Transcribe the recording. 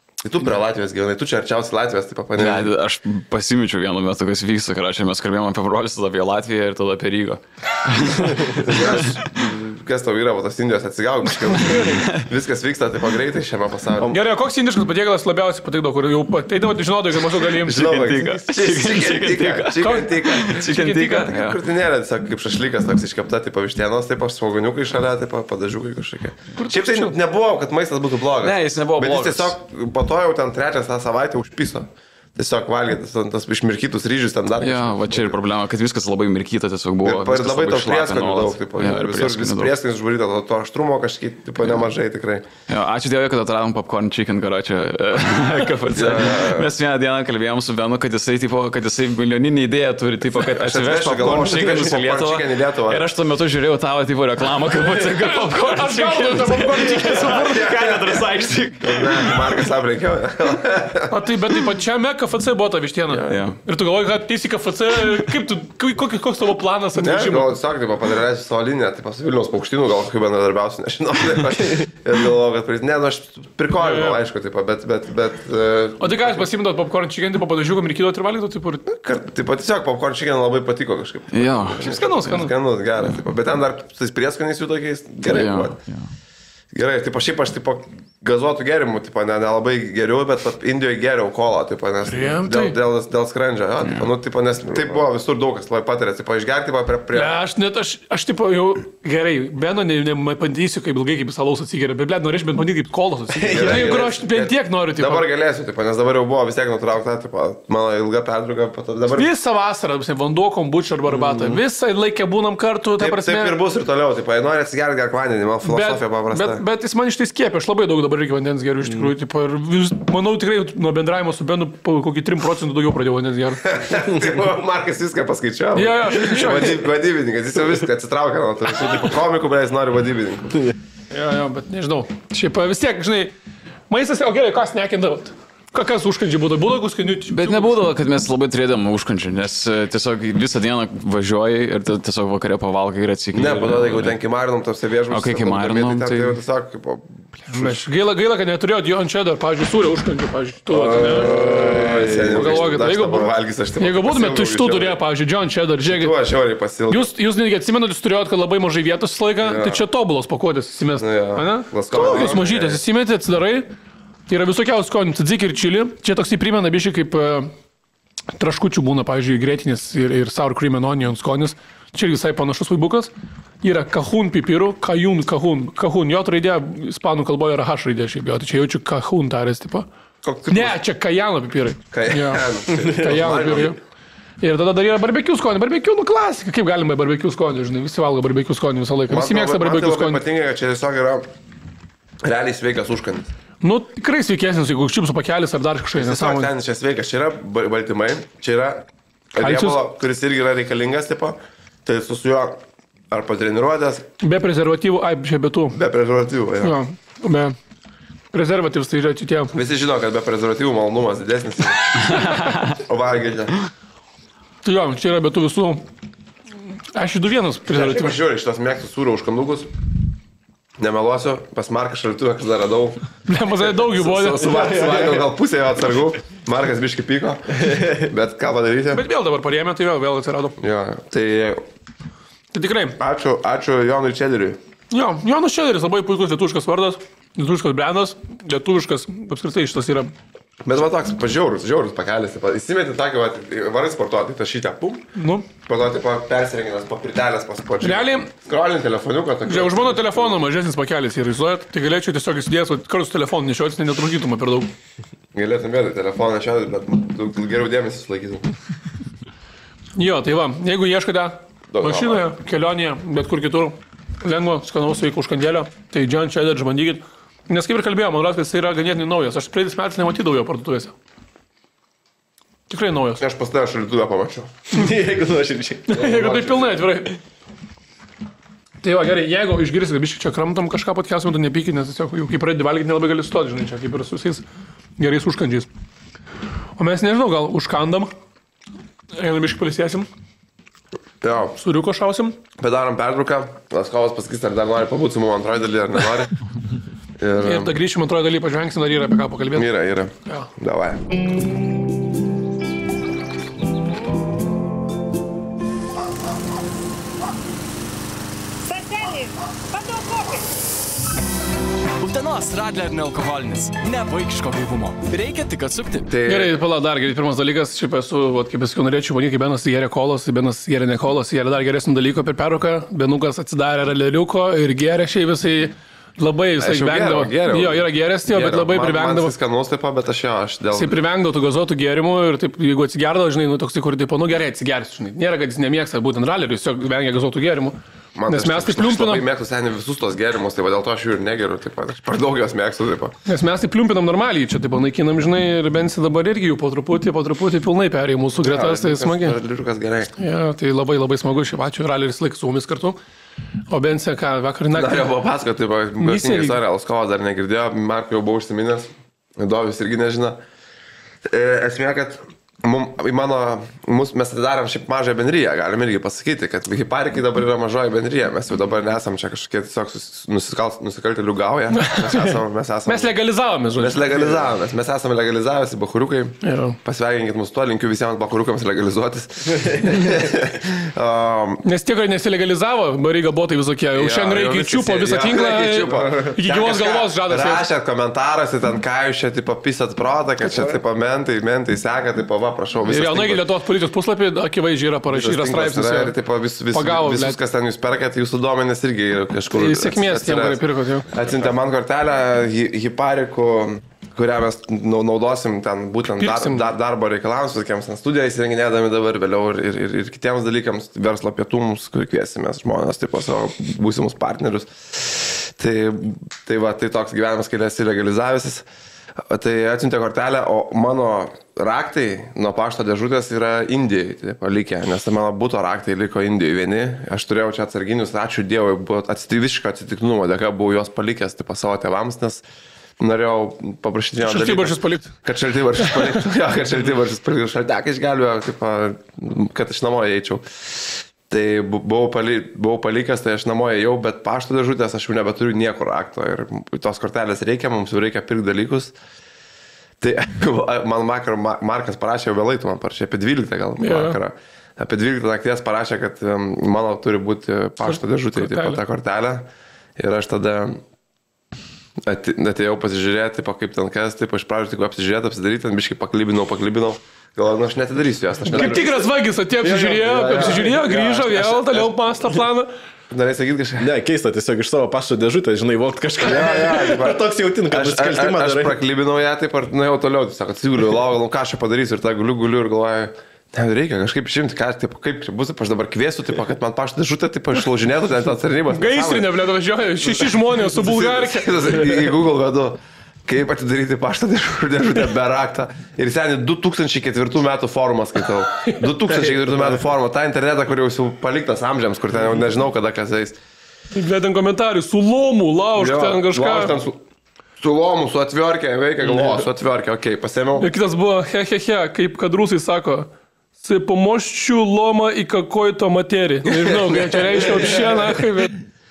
Tai tu prie Latvijos gyvenai, tu čia arčiausiai Latvijos, tipo, Ne, panė. aš pasimečiau vienu metu, kas vyksta, ką čia mes kalbėjome apie brolius, tada apie Latviją ir tada apie Rygą. Kas tau yra, o tas Indijos atsigauk, viskas vyksta taip pat greitai šiame pasaulyje. Gerai, koks indiškas patiekalas labiausiai patikdavo, kur jau ateidavo, žinodavai, kad maždaug galim. Žinau, tika. Chicken tika. Chicken tika. Chicken tika. Kaip krūtinėlė, tiesiog kaip šašlykas, toks iškepta, tipo vištienos, taip aš svogoniukai šalia, taip padažiukai kažkokie. Šiaip tai nebuvo, kad maistas būtų blogas. Ne, jis nebuvo blogas. tiesiog po to jau ten trečią tą savaitę užpiso. Tiesiog valgyti tas, tas išmirkytus ryžius ten dar. Ja, va čia ir problema, kad viskas labai mirkyta tiesiog Ir, buvo. ir viskas labai to prieskonių daug, tipo, Jo, ja, ir visur prieskonių vis daug. prieskonis užvaryta, to, to aštrumo kažkaip tipo, nemažai tikrai. Jo, ačiū Dievui, kad atradom popcorn chicken karočią KFC. Mes vieną dieną kalbėjom su Benu, kad jisai, tipo, kad jisai milijoninį idėją turi, tipo, kad Aš atvešiu, popcorn chicken į Lietuvą. chicken. Ir aš tuo metu žiūrėjau tavo, tipo, reklamą, kaip atsika popcorn Aš gaunu chicken. popcorn chicken su burnu. Katedros aikštė. Ne, Markas aplenkė. O tai, bet taip pačiame KFC buvo ta vištiena. jo. Ir tu galvoji, kad teisi KFC, kaip tu, kokį- koks tavo planas atvežimo? gal tiesiog, taip, padarėsiu savo liniją, taip, su Vilniaus paukštynų, gal kaip bendradarbiausiu, nežinau. Taip, ir galvoju, kad, prie- ne, nu aš prikolinau, aišku, taip, bet, bet, bet, e, O tai ką, jūs pasimdot popcorn chicken, tipo padažiukom ir kilo ir valgytų, taip ir... taip, pat tiesiog popcorn chicken labai patiko kažkaip. Jo. Skanus, skanus. Skanus, geras, taip, bet ten dar tais prieskoniais jų tokiais gerai. Buvo. jo. Gerai, tipo, šiaip aš, tipo, gazuotų gėrimų, tipo, ne, nelabai geriau, bet Indijoje geriau kolą, tipo, nes dėl, dėl, dėl skrandžio, jo, tipo, nu, tipo, nes taip buvo visur daug kas labai patirė, tipo, išgerti, tipo, prie, prie... Ne, aš net, aš, aš tipo jau gerai, Beno nepabandysiu, kaip ilgai kaip salaus atsigeria, bet, blėt, norėčiau bent bandyti kaip kolos atsigeria. Gerai, Jeigu aš bent tiek noriu, tipo. Dabar galėsiu, tipo, nes dabar jau buvo vis tiek nutraukta, tipo, mano ilga pertrauka, po to dabar... Visą vasarą, vanduo, kombučia arba arbata. Visą laiką būnam kartu, ta Taip, prasme. taip ir bus ir toliau, tipo, jei nori atsigerti, gerk vandenį, man Bet, filosofija paprasta. bet, bet jis man iš tai skiepia, aš labai daug dabar reikia vandens geriu iš tikrųjų. Tipo, ir vis, manau, tikrai nuo bendravimo su Benu kokį 3 procentų daugiau pradėjau vandens geriu. Taip, Markas viską paskaičiavo. Jo, jo, aš. Vadyb- Vadybininkas, jis jau viską atsitraukė nuo to. Jis tipo komikų, bet jis nori vadybininkų. Jo, jo, bet nežinau. Šiaip vis tiek, žinai, maistas, o gerai, kas nekindavot? Kas užkandžiai būdavo? Būdavo skanių. Bet nebūdavo, kad mes labai turėdam užkančių, nes e, tiesiog visą dieną važiuoji ir tiesiog vakare pavalgai ir atsikeli. Ne, to, jeigu ten kimarinom tose viešbučiuose. O kai kimarinom, tai... tai- jau tiesiog, kaip... Aš gaila, gaila, kad neturėjot jo ant čia dar, pavyzdžiui, sūrio užkandžių, pavyzdžiui, tu. Pagalvokit, jeigu valgys. Jeigu būtumėt tuštų turėję, pavyzdžiui, John Cheddar, Tu žiūrėkit. aš žiauriai pasilgau. Jūs, jūs netgi atsimenat, jūs turėjot, kad labai mažai vietos visą laiką, Jo. tai čia tobulos pakuotės įsimest. Laskovo. Tokios mažytės įsimeti, atsidarai. Tai yra visokiausių skonių, tadzik ir čili. Čia toks įprimena biškai kaip uh, traškučių būna, pavyzdžiui, grėtinis ir, ir sour cream and onion skonis. Čia visai panašus vaibukas. Yra kahun pipirų, kajun, kahun. Kahun, jo raidė, ispanų kalboje yra h raidė šiaip, jo, tai čia jaučiu kahun tarės, tipo. Koks Ne, čia kajano pipirai. Kajano. Pipirai. Ir tada dar yra barbecue skonį. Barbecue, nu klasika. Kaip galima barbecue skonį, žinai, visi valgo barbecue skonį visą laiką. Visi mėgsta barbecue skonį. skonį. Ypatingai, kad čia tiesiog yra realiai sveikas užkandis. Nu, tikrai sveikesnis, jeigu čipsų pakelis ar dar Tiesiog nesąmonė. ten čia sveikas, čia yra ba- baltymai, čia yra riebalo, kuris irgi yra reikalingas, tipo, tai su juo ar patreniruotės, Be prezervatyvų, ai, čia be tų. be prezervatyvų. Jo. Jo, be prezervatyvus, tai yra čia tie. Visi žino, kad be prezervatyvų malonumas didesnis. o valgyti. Tai jo, čia yra be tų visų. Aš įdu vienas Aš prezervatyvus. žiūriu, šitas mėgstų sūrio užkandukus. Nemeluosiu, pas Marką šaltuvę, aš dar radau. Ne, mazai daug jų buvo. Su- suva- Suvalgiau gal pusę jo atsargų. Markas biški pyko. Bet ką padaryti? Bet vėl dabar parėmė, tai vėl, vėl atsirado. Jo, tai Tai tikrai. ačiū, ačiū Jonui Čederiui. Jo, Jonas Šederis labai puikus lietuviškas vardas, lietuviškas brandas, lietuviškas, apskritai šitas yra. Bet va toks, pažiaurus, žiaurus pakelis. Įsimeti tokį, va, varai sportuoti, tai šitą, pum. Nu, Po to, tipo, persirenginas, po pirtelės, paspočiu. Realiai- Skrolint telefoniuką. Žiūrėk, už mano telefono mažesnis pakelis yra, įsivaizduojat, tai galėčiau tiesiog įsidėjęs, kartu su telefonu nešiotis, tai netrukdytum per daug. Galėtum vėl telefoną šiandien, bet geriau dėmesį sulaikytum. Jo, tai va, jeigu ieškote mašinoje, kelionėje, bet kur kitur, lengvo, skanaus sveiko užkandėlio, tai John Cheddar išbandykit. Nes kaip ir kalbėjau, man atrodo, kad jis yra ganėtinai naujas. Aš praeitais metais nematydavau jo parduotuvėse. Tikrai naujas. Aš pas tavę šalituvę pamačiau. Jeigu nuoširdžiai. Jeigu tai pilnai atvirai. Tai va, gerai, jeigu išgirsi, kad biškai čia kramtam kažką podcast'u, tai nepykit, nes tiesiog jau kai pradedi valgyti, nelabai gali stoti, žinai, čia kaip ir su visais gerais užkandžiais. O mes nežinau, gal užkandam, einam biškai palisėsim, Jo, suriuko šausim. bet darom pertrauką. Laskovas pasakys, ar dar nori pabūti su mumis antroji daly, ar nenori. Ir... Ir tada grįšim antrojo daly, pažvengsim, ar yra apie ką pakalbėti. Yra, yra. Jo. Davai. Utenos Radler nealkoholinis. Ne vaikiško gaivumo. Reikia tik atsukti. Tai Gerai, pala, dar gerai, pirmas dalykas, šiaip esu, vat, kaip esu, norėčiau manyti, kaip Benas geria kolos, Benas geria ne kolos, geria dar geresnį dalyką per peruką, Benukas atsidarė raleriuko ir geria šiaip visai Labai jisai vengdavo. Jo, yra geresnė, bet labai privengdavo. Taip, pat, bet aš jo, aš dėl... Jisai privengdavo tų gazuotų gėrimų ir taip, jeigu atsigerdavo, žinai, nu toks, kur, tipo, nu gerai, atsigersiu, žinai. Nėra, kad jis nemėgsta būtent ralerių, jis tiesiog vengia gazuotų gėrimų. Man, Nes aš- mes aš- taip Aš liumpinam, mėgstu seniai visus tos gėrimus, tai va dėl to aš jų ir negeriu, taip pat. Aš per daug jos mėgstu, taip pat. nes mes taip liumpinam normaliai, čia taip panaikinam, žinai, ir Bensi dabar irgi jau po truputį, po truputį pilnai perėjo mūsų gretas, tai smagi. Liukas gerai. Ja, tai labai labai smagu, šiaip ačiū, raleris laiks su mumis kartu. O Bensi, ką, vakar jau naktį. buvo pasakoti, taip pat, Misija istorija, Laskovas dar negirdėjo, Marko jau buvo užsiminęs, Dovis irgi nežino. E, Esmė, kad mum, mano, mus, mes atidarėm šiaip mažą bendryją, galim irgi pasakyti, kad hiparikai dabar yra mažoji bendryja, mes jau dabar nesam čia kažkokie tiesiog sus- nusikal- nusikaltėlių gauja, mes esame, mes esame. Mes legalizavome, Mes žodžiu. legalizavomės, mes esame legalizavęsi, bahuriukai. Pasveikinkit mus tuo, linkiu visiems bahuriukams legalizuotis. um, Nes tie, kurie nesilegalizavo, baryga botai visokie, jau šiandien reikia čiupo visą tinklą. Iki gyvos galvos žada sėsti. Rašėt komentaruose, ten ką jūs čia, tipo, pisat protą, kad čia, tipo, mentai, mentai seka, tipo, va, prašau, visą. Ir jaunai Lietuvos policijos puslapį akivaizdžiai yra parašyta, yra straipsnis. Ir, tipo, vis, vis, Pagavo, visus, blet. kas ten jūs perkat, jūsų duomenys irgi kažkur. Tai sėkmės tiem, kurie pirko jau. Atsintė man kortelę hi- hiparikų, kurią mes nau- naudosim ten būtent dar, dar, darbo reikalams, visokiems ten studiją įsirenginėdami dabar vėliau ir, ir, ir, kitiems dalykams, verslo pietums, kur kviesime žmonės, taip pat savo būsimus partnerius. Tai, tai va, tai toks gyvenimas, kai esi legalizavęsis. Tai atsiuntė kortelę, o mano raktai nuo pašto dėžutės yra Indijai tai palikę, nes mano būto raktai liko Indijai vieni. Aš turėjau čia atsarginius, ačiū Dievui, buvo atsitiviško atsitiktinumo dėka, buvau juos palikęs tai pas savo tėvams, nes norėjau paprašyti vieno dalyko. Šaltybaršius palikti. Kad šaltybaršius paliktų, jo, kad šaltybaršius paliktų, šaltekai išgelbėjo, kad aš namo eičiau. Tai bu- buvau, pali, buvau palikęs, tai aš namo ėjau, bet pašto dėžutės aš jau nebeturiu niekur rakto ir tos kortelės reikia, mums jau reikia pirkti dalykus. Tai man vakar Ma- Markas parašė, vėlai tu man parašė, apie 12 gal Jo. vakarą. Apie 12 nakties parašė, kad mano turi būti pašto dėžutė, taip pat ta kortelė. Ir aš tada atėjau pasižiūrėti, tipo, kaip ten kas, taip, iš pradžių tik apsižiūrėti, apsidaryti, ten biškai paklybinau, paklybinau. Galvoju, nu aš netidarysiu jos, aš Kaip neturiu. tikras vagis atėjo, apsižiūrėjo, jo, jo, apsižiūrėjo, jo, grįžo aš- vėl, aš- toliau pastą planą. Norėjai sakyti kažką. Ne, keista, tiesiog iš savo pašto dėžutės, žinai, vokt kažką. Jo, jo, taip, Ir toks jautin, kad Aš, aš, aš, nusikaltimą aš darai. praklybinau ją taip ir nuėjau toliau, tiesiog atsiguliu, laukiu, nu ką aš padarysiu ir tą guliu, guliu ir galvoju, ne, reikia kažkaip išimti, ką, taip, kaip čia bus, aš dabar kviesiu, taip, kad man pašto dėžutė, taip, išlaužinėtų ten tos tarnybos. Gaisrinė, blė, važiuoja, šeši žmonės su bulgarkė. Į Google vedu kaip atidaryti paštą dėžutę be raktą. Ir seniai 2004 metų formą skaitau. 2004 metų formą, tą internetą, kur jau paliktas amžiams, kur ten jau nežinau, kada kas eis. Bet ten komentarių, su lomu, lauž ten kažką. Lauž ten su, su lomu, su atverkė, veikia galvo, su atverkė, okei, okay, pasėmiau. Ir kitas buvo, he he he, kaip kad rusai sako. Pomoščių loma į kakojto materiją. Nežinau, ką čia reiškia, šią naktį, bet